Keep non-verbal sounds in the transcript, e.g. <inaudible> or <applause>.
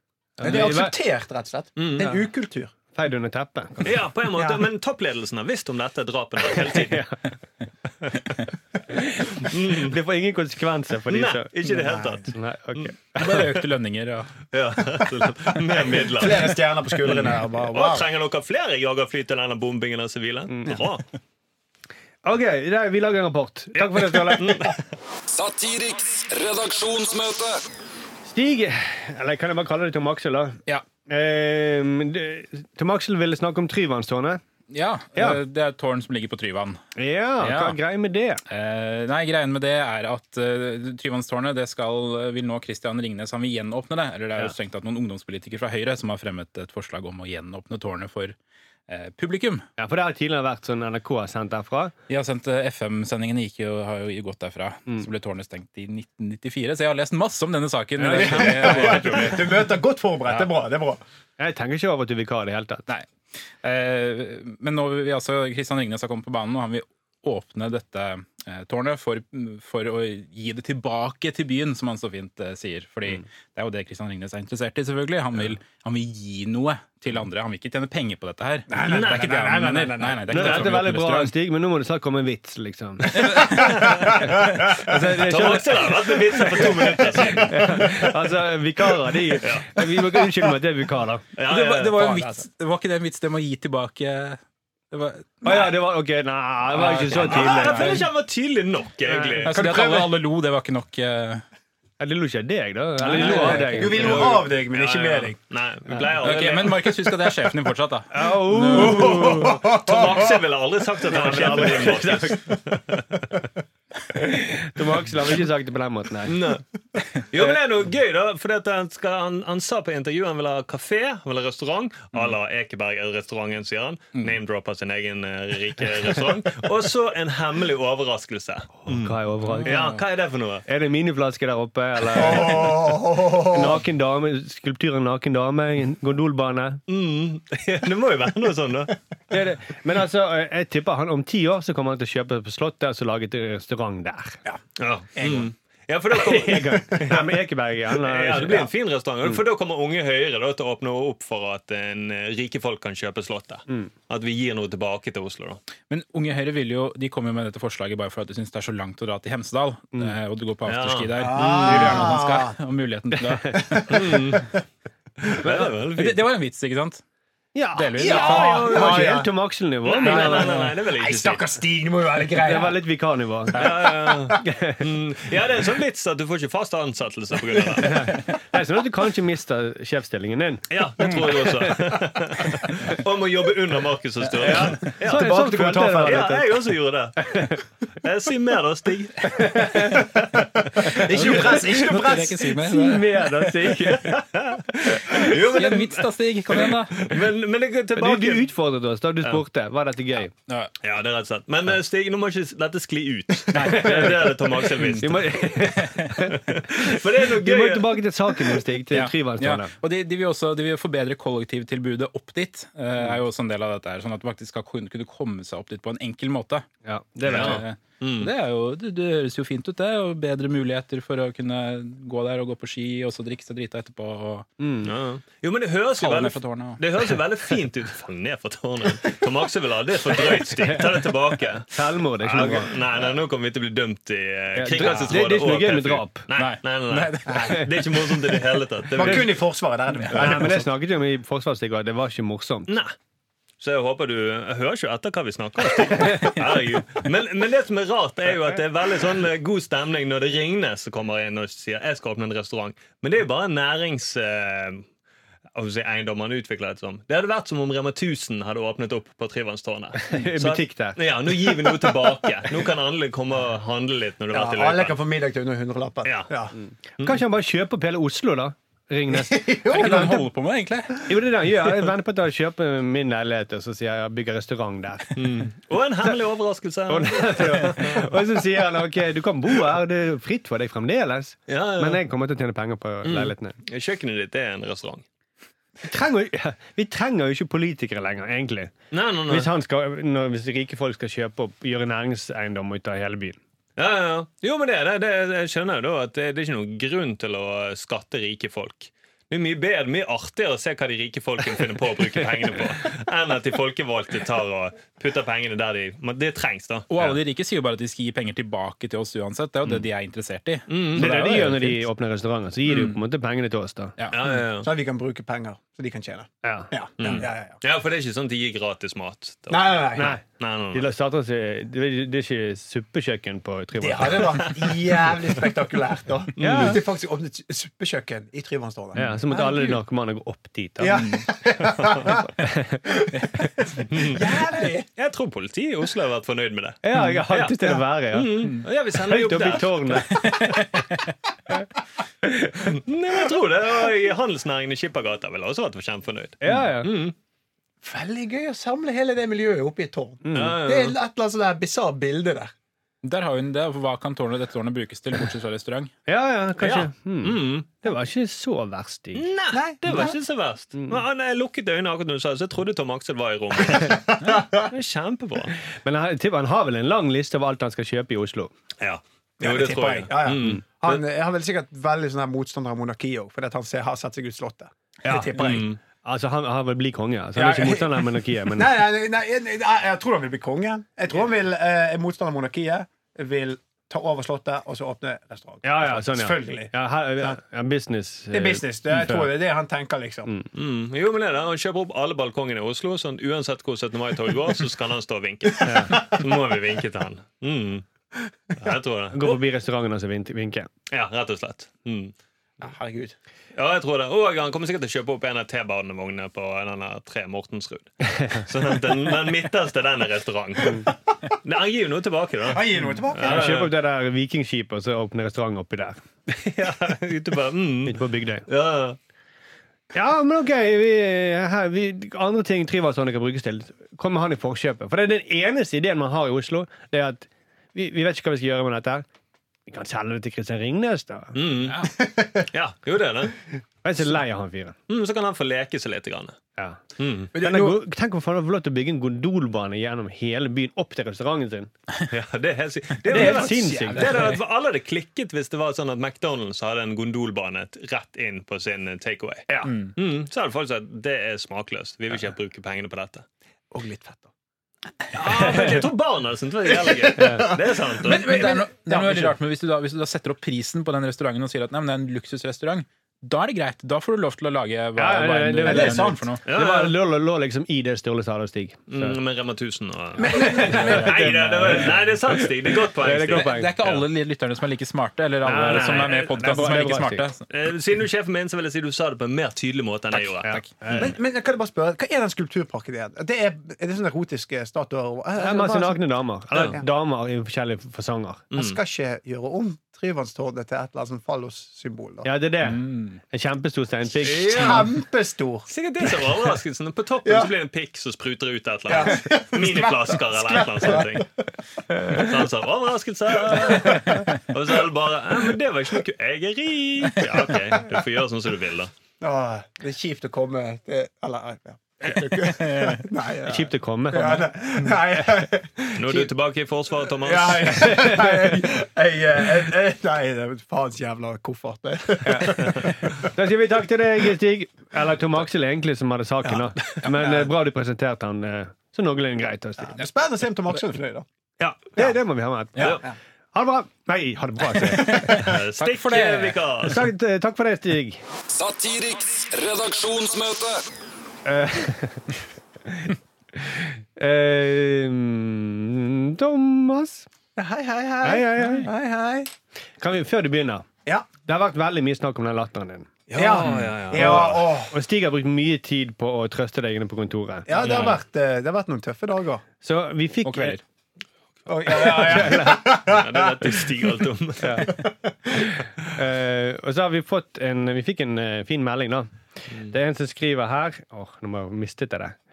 det er akseptert, rett og slett. Mm, Det er en ukultur. Feid under teppet. Ja, på en måte, Mm. Ja. Men toppledelsen har visst om dette drapene hele <laughs> tiden. <laughs> Det får ingen konsekvenser for de Nei, som ikke i det hele tatt. Nei, ok. Bare økte lønninger og Ja, rett og slett. Mer midler. Flere stjerner på <laughs> skuldrene. Og bare, Hva, wow. trenger dere flere jagerfly til denne bombingen av sivile? Mm. Bra. <laughs> OK, det er- vi lager en rapport. Takk for det, Ståle. Satiriks redaksjonsmøte. Stig, eller kan jeg bare kalle deg Tom Aksel, da? Ja. Eh, det- Tom Aksel ville snakke om Tryvannstårnet. Ja, Ja. eh, Det er et tårn som ligger på Tryvann. Ja, hva Ja. er greia med det? Eh, nei, Greien med det er at eh, Tryvannstårnet det skal, eh, vil nå Christian Ringnes han vil gjenåpne det. Eller det er jo strengt tatt noen ungdomspolitikere fra Høyre som har fremmet et forslag om å gjenåpne tårnet for eh, publikum. Ja, for det har tidligere vært sånn NRK har sendt derfra. De har sendt FM-sendingen gikk jo, har jo gått derfra. Så ble tårnet stengt i 1994. Så jeg har lest masse om denne saken. men det er- Du møter godt forberedt. Det er bra. det er bra Jeg tenker ikke over at du er vikar i det hele tatt. Nei. Eh, men nå vil vi altså, Kristian Ringnes har kommet på banen, og han vil åpne dette eh, tårnet for, for å gi det tilbake til byen, som han så fint eh, sier. Fordi det er jo det Kristian Ringnes er interessert i, selvfølgelig. Han vil, han vil gi noe til andre. Han vil ikke tjene penger på dette her. Nei, nei, det er ikke det han nei, nei, nei, mener. nei, nei, Nei, nei, det Nå er ikke er det dette som veldig åpner bra, restaurant. Stig, men nå må det snart komme en vits, <laughs> liksom. altså, det Tom skjønner- Aksel har vært med vitser for to minutter <laughs> siden. <laughs> altså, vikarer, de Vi må ikke unnskylde meg at det er vikar, da. Ja, Det var, det var jo en faen, altså. vits. Det var ikke det en vits, det med å gi tilbake eh, det var, Å ja, det var ok, nei, det var ikke så Ok. altså. Jeg føler tydelig. ikke han var tydelig nok, egentlig. altså, det at alle, alle lo, det var ikke nok. eh, Ja, det lo ikke av deg, da. Eller de Nei, lo av nei, deg. Jo, vi lo av deg, men ikke med deg. Nei, vi pleier Ok, aldri Men Markus, husk at det er sjefen din fortsatt, da. oh, Tom Aksel ville aldri sagt at han var din <laughs> Markus. Tom Aksel har ikke sagt det på den måten, nei. <laughs> Jo, men det er noe gøy, da. For han, skal, han, han sa på intervjuet han vil ha kafé, han vil ha restaurant. Mm. À la Ekeberg-restauranten, sier han. Name-dropper sin egen eh, rike restaurant. <laughs> Og så en hemmelig overraskelse. Hva er overalt? Ja, hva er det for noe? Er det miniflaske der oppe, eller naken dame, skulptur av en naken dame, en gondolbane? Mm. <laughs> Det må jo være noe sånn, da. Det er det. Men altså, jeg tipper han om ti år så kommer han til å kjøpe på Slottet og så lage et restaurant der. Ja, mm. ja for da <laughs> kommer Nei, men Ekeberg, han er Ja, det blir en fin restaurant. For da kommer Unge Høyre da, til å åpne opp for at en, eh, rike folk kan kjøpe Slottet. At vi gir noe tilbake til Oslo, da. Men Unge Høyre vil jo, de kommer jo med dette forslaget bare for at de syns det er så langt å dra til Hemsedal. eh, Og du går på afterski Ja. der. Ah. Vil gjerne at han skal, og muligheten til <laughs> det. Det er veldig det. fint. Det var en vits, ikke sant? Ja, Delvis. ja, ja, det var ikke Ja, ja. helt Tom Aksel-nivå. Nei, nei, nei, nei, det vil jeg Nei, ikke si. stakkars Stig, det må jo være Det var greit. litt vikarnivå. Ja, ja, ja. Mm. ja, det er en sånn vits at du får ikke fast ansettelse pga. det. Det er sånn at du kan ikke miste sjefsstillingen din. Ja, det tror jeg også. <laughs> Og må jobbe under Markus og Sturle. Ja, ja. Sånn- tilbake sånn til følte jeg det var litt. jeg også gjorde det. <laughs> Eh, Si mer, da, Stig. <laughs> Ikke noe press! ikke Nå noe vil jeg press ikke si mer. Si mer, da, Stig. <laughs> Jo, Si men, en vits da, Stig. Kom <laughs> igjen, da. men, men det går Du, du tilbake utfordret oss da du spurte var dette gøy. Ja. Ja, det er rett og slett. Men eh, Stig, nå må ikke dette skli ut. <laughs> Det er det Tom Aksel Vi visste. må, For det er noe <laughs> <laughs> vi må gøy. tilbake til saken din, Stig. Til Ja, Tryvannstående. ja. Og de, de vil også de vil forbedre kollektivtilbudet opp dit. eh, er jo også en del av dette her, Sånn at man faktisk skal kun- kunne komme seg opp dit på en enkel måte. Ja, det vet jeg. Eh, Det, er jo, det, det høres jo fint ut, det. Og bedre muligheter for å kunne gå der og gå på ski og så drikke seg drita etterpå. Og Ja. Jo, men det høres jo falle ned veldig fra tårnet. og- det høres jo veldig fint ut. Fall ned fra tårnet. Tom Aksel vil ha det er for drøyt, Stig. Ta det tilbake. Selvmord er ikke Ja, noe bra. ok. Nei, nei, nå kommer vi til å bli dømt i eh, Ja, Kringkastingsrådet. det- det er ikke noe og gøy med PFU. drap. Nei, nei, nei, nei, Det er ikke morsomt i det hele tatt. Det Man blir... kun i Forsvaret, der er det mer. Nei, men det snakket vi om i Forsvarsstiga, det var ikke morsomt. Nei. Så jeg håper du Jeg hører ikke etter hva vi snakker <laughs> om. Herregud. Men, men det som er rart, er jo at det er veldig sånn eh, god stemning når det Ringnes som kommer inn og sier 'jeg skal åpne en restaurant'. Men det er jo bare nærings... Eh, hva skal jeg si, eiendom han utvikler det som. Det hadde vært som om Rema 1000 hadde åpnet opp på <laughs> Trivannstårnet. Så- Butikk der. Ja, nå gir vi noe tilbake. Nå kan alle komme og handle litt når du har Ja, vært i alle løypa. kan få middag til under hundrelappen. Ja. Kanskje han bare kjøper opp hele Oslo, da? Ringnes. Jo, Hva er det men- han holder på med, egentlig? Jo, det er det han gjør. Jeg venter på at han kjøper min leilighet og så sier jeg, jeg bygger restaurant der. Og en <laughs> hemmelig overraskelse. Og så sier han ok, du kan bo her, det er fritt for deg fremdeles. Ja, ja. Men jeg kommer til å tjene penger på leilighetene. Kjøkkenet ditt er en restaurant. Vi trenger, jo- vi trenger jo ikke politikere lenger, egentlig. Nei, nei, nei. Hvis, han skal, når, hvis rike folk skal kjøpe opp, gjøre næringseiendom ut av hele byen. Ja, ja, ja. Jo, men det, er det, det jeg skjønner jo da at det, det er ikke noen grunn til å skatte rike folk. Det er mye bedre, mye artigere å se hva de rike folkene finner på å bruke pengene på, enn at de folkevalgte tar og putter pengene der de men Det trengs, da. Og alle de rike sier jo bare at de skal gi penger tilbake til oss uansett. Det er jo det de er interessert i. Så Mm, Det er det de jo gjør når de fint. åpner restauranter. Så gir de jo på en måte pengene til oss, da. Ja. Ja, ja, ja. Så at vi kan bruke penger, så de kan tjene. Ja. Ja, ja, ja, ja, ja. ja, for det er ikke sånn at de gir gratis mat. Nei, nei, nei. Nei. Nei, nei, De nei. la- starter seg, det er det er ikke suppekjøkken på Det Tryvann. hadde vært jævlig spektakulært. da Hvis de faktisk åpnet suppekjøkken i Tryvannstårnet. Ja, så måtte alle de narkomane gå opp dit. Da. Ja. <laughs> Jævlig! Jeg tror politiet i Oslo har vært fornøyd med det. Ja, jeg har alltid til å være, ja. Ja, vi sender <laughs> de Høyt opp oppe i der. tårnet. Nei, men jeg tror det. Og i handelsnæringen i Skippergata ville også vært kjempefornøyd. Ja, ja. Veldig gøy å samle hele det miljøet oppe i et tårn. Ja, Det ja, er et eller annet sånn der bisart bilde der. Der har hun det. og Hva kan tårnet dette tårnet brukes til, bortsett fra restaurant? Ja, ja, kanskje. Ja. Hmm. Mm. Det var ikke så verst. Stig. Nei, det var ikke så verst. Men han eh, lukket øynene akkurat når du sa det, så jeg trodde Tom Axel var i rommet. Det er Kjempebra. Men han, Tim, han har vel en lang liste av alt han skal kjøpe i Oslo. Ja. Jo, Ja, det det tipper tror jeg. jeg. Ja, ja. Mm. Han eh, har vel sikkert veldig sånn her motstander av monarki òg, fordi at han ser, har satt seg ut Slottet. Ja. Det tipper jeg. Mm. Altså, Han, han vil bli konge. Altså, han er Ja, ikke ja. motstander av monarkiet. Men <laughs> Nei, nei, nei, nei, nei, jeg tror han vil bli konge. Jeg tror han vil eh, er motstander av monarkiet. Vil ta over Slottet og så åpne restaurant. ja, ja, sånn, ja. Selvfølgelig. Ja, her, ja, ja, Sånn. business. eh, Det er business. Det, jeg før. tror det er det han tenker, liksom. Mm. Jo, men det er det. Han kjøper opp alle balkongene i Oslo, sånn uansett hvor 17. mai-toget går, så skal han stå og vinke. Så må vi vinke til han. Mm. Ja, jeg tror det. Gå forbi restauranten og så vin- vinke. Ja, rett og slett. Mm. Ja, herregud. Ja, jeg tror det. Og han kommer sikkert til å kjøpe opp en av T-banevognene på den der tre Mortensrud. Sånn at den, den midterste, den er restaurant. Nei, han gir jo noe tilbake, da. Han gir noe tilbake. Ja, Kjøp opp det der vikingskipet og så åpne restaurant oppi der. Ja, <laughs> ute på, mm. Ute på Bygdøy. ja. Ja, men ok, vi, eh, her, vi, Andre ting Tryvannssonen kan brukes til, kommer han i forkjøpet. For det er den eneste ideen man har i Oslo. Det er at vi, vi vet ikke hva vi skal gjøre med dette. her. Vi kan selge det til Kristian Ringnes, da. Mm. Ja. ja, jo det er det. Jeg er så lei av han fyren. Mm, så kan han få leke seg litt. Grann. Ja. Mm. Men det- Denne nå- go- Tenk om han får lov til å bygge en gondolbane gjennom hele byen opp til restauranten sin. Ja, det er helt sykt. Det er var- helt sinnssykt. Det hadde vært- alle hadde klikket hvis det var sånn at McDonald's hadde en gondolbane rett inn på sin eh, takeaway. Ja. Mm, så hadde folk sagt det er smakløst. Vi vil ikke bruke pengene på dette. Og litt fett, da. Ja, men jeg tror barna syntes det var jævlig gøy. Det er sant. Men, men, det er noe, det er noe Ja, veldig rart med hvis du, da, hvis du da setter opp prisen på den restauranten og sier at nei, men det er en luksusrestaurant, da er det greit. Da får du lov til å lage hva, Ja, ja, hva det- enn du det- hva det er enn du sant. vil for noe. Ja, Det ja. var, lå, lå, lå liksom i det Sturle sa det, Stig. Så- Mm, med Rema 1000 og nei, det, det var, nei, det er sant, Stig. Det er godt poeng. Det er Stig. godt Det, det er ikke alle lytterne som er like smarte, eller alle Nei, nei, som er med nei, i podkasten som det er er like bra, smarte. Eh, Siden du er sjefen min, så vil jeg si du sa det på en mer tydelig måte enn jeg gjorde. Takk. Men, men jeg kan jeg bare spørre, hva er den skulpturparken igjen? Det er, er det sånne erotiske statuer? Jeg, Det sånn- er masse nakne damer. Eller Ja. damer i forskjellige fasonger. Mm. jeg skal ikke gjøre om Tryvannstårnet til et eller annet sånn fallossymbol. da. Ja, det er det. En kjempestor steinpikk. Kjempestor! Sikkert det som var overraskelsen. På toppen Ja. så blir det en pikk som spruter ut et eller <laughs> annet. Miniflasker eller et eller annet sånt. ting. Så han sa 'overraskelse'. Og så er det bare «Eh, 'men det var ikke noe ku- Jeg er rik'. Ja, ok, Du får gjøre sånn som du vil, da. Åh, det er kjipt å komme det, Eller <laughs> ja. Nei, ja. Kjipt å komme. Ja, nei, nei, Nå er du tilbake i Forsvaret, Thomas. ja, jeg, jeg, jeg, jeg, jeg, nei, det er faens jævla koffert. Da sier vi takk til deg, Stig. Eller Tom Aksel, egentlig, som hadde saken. da Men eh, bra du presenterte han eh, så noenlunde greit. da, Stig. Det er <laughs> Spennende å se om Tom Aksel er fornøyd. da. Ja. Det, det må vi ha med. Ja. Ha det bra. Nei, ha det bra. sier jeg. <laughs> Eh, Stikk for det. vikar. Takk, eh, takk for det, Stig. Satiriks redaksjonsmøte. <laughs> Eh, mm, Thomas Hei, hei, Hei, hei, hei. Hei, hei. Kan vi, Før du begynner. Ja. Det har vært veldig mye snakk om den latteren din. Ja, ja, ja. ja, åh. Og Stig har brukt mye tid på å trøste deg inne på kontoret. ja det, har vært, eh, det har vært noen tøffe dager. Så vi fikk eh, Og kvelder. Åh, ja, ja, ja. Ja, det er dette Stig alt om. Eh, og så har vi fått en Vi fikk en eh, fin melding, da. Det er en som skriver her Åh, nå må jeg mistet jeg det.